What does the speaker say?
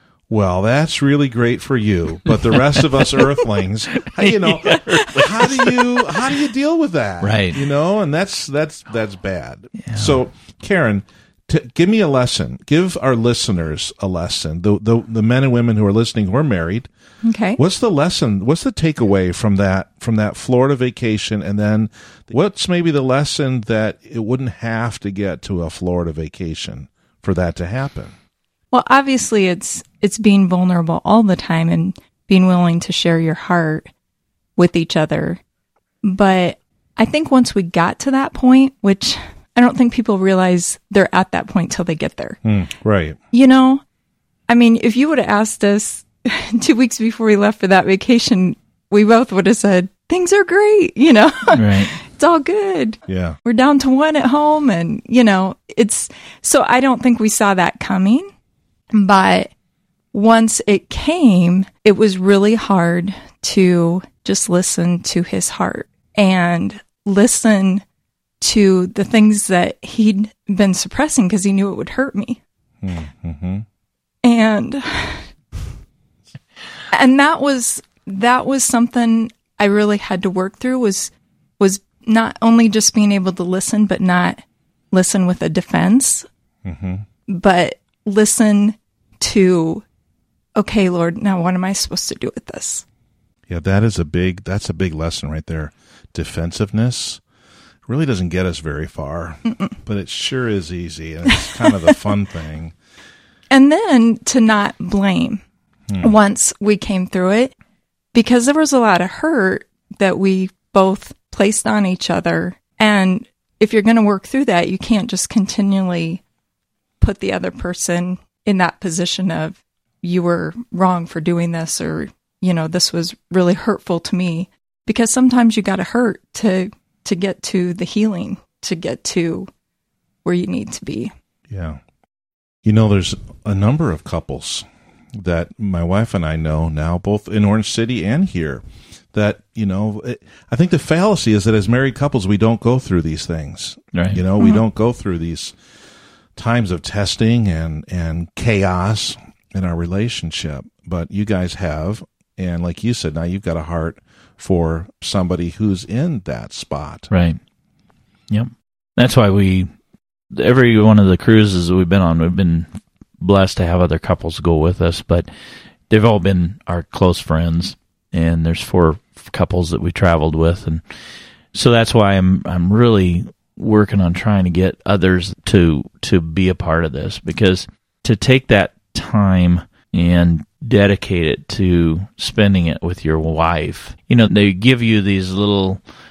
well, that's really great for you, but the rest of us earthlings, how- you know, how do you how do you deal with that? Right. You know, and that's that's that's bad. So, Karen, t- give me a lesson. Give our listeners a lesson. The, the the men and women who are listening who are married. Okay. What's the lesson? What's the takeaway from that from that Florida vacation? And then what's maybe the lesson that it wouldn't have to get to a Florida vacation for that to happen? Well, obviously it's it's being vulnerable all the time and being willing to share your heart with each other. But I think once we got to that point, which I don't think people realize they're at that point till they get there. Hmm, right. You know, I mean, if you would have asked us 2 weeks before we left for that vacation, we both would have said things are great, you know. right? it's all good. Yeah. We're down to one at home. And, you know, it's so I don't think we saw that coming. But once it came, it was really hard to just listen to his heart and listen to the things that he'd been suppressing because he knew it would hurt me. Mm-hmm. And and that was that was something I really had to work through was was not only just being able to listen but not listen with a defense mm-hmm. but listen to okay lord now what am i supposed to do with this Yeah, that is a big that's a big lesson right there. Defensiveness really doesn't get us very far, but it sure is easy and it's kind of the fun thing. and then to not blame Hmm. once we came through it because there was a lot of hurt that we both placed on each other. And if you're going to work through that you can't just continually put the other person in that position of you were wrong for doing this or you know this was really hurtful to me. Because sometimes you got to hurt to to get to the healing to get to where you need to be. Yeah. You know, there's a number of couples that my wife and I know now, both in Orange City and here, that, you know, it, I think the fallacy is that as married couples, we don't go through these things. Right. You know, we mm-hmm. don't go through these times of testing and, and chaos in our relationship. But you guys have. And like you said, now you've got a heart for somebody who's in that spot. Right. Yep. That's why we every one of the cruises that we've been on, we've been blessed to have other couples go with us, but they've all been our close friends and there's four couples that we traveled with and so that's why I'm I'm really working on trying to get others to to be a part of this because to take that time and dedicate it to spending it with your wife. You know, they give you these little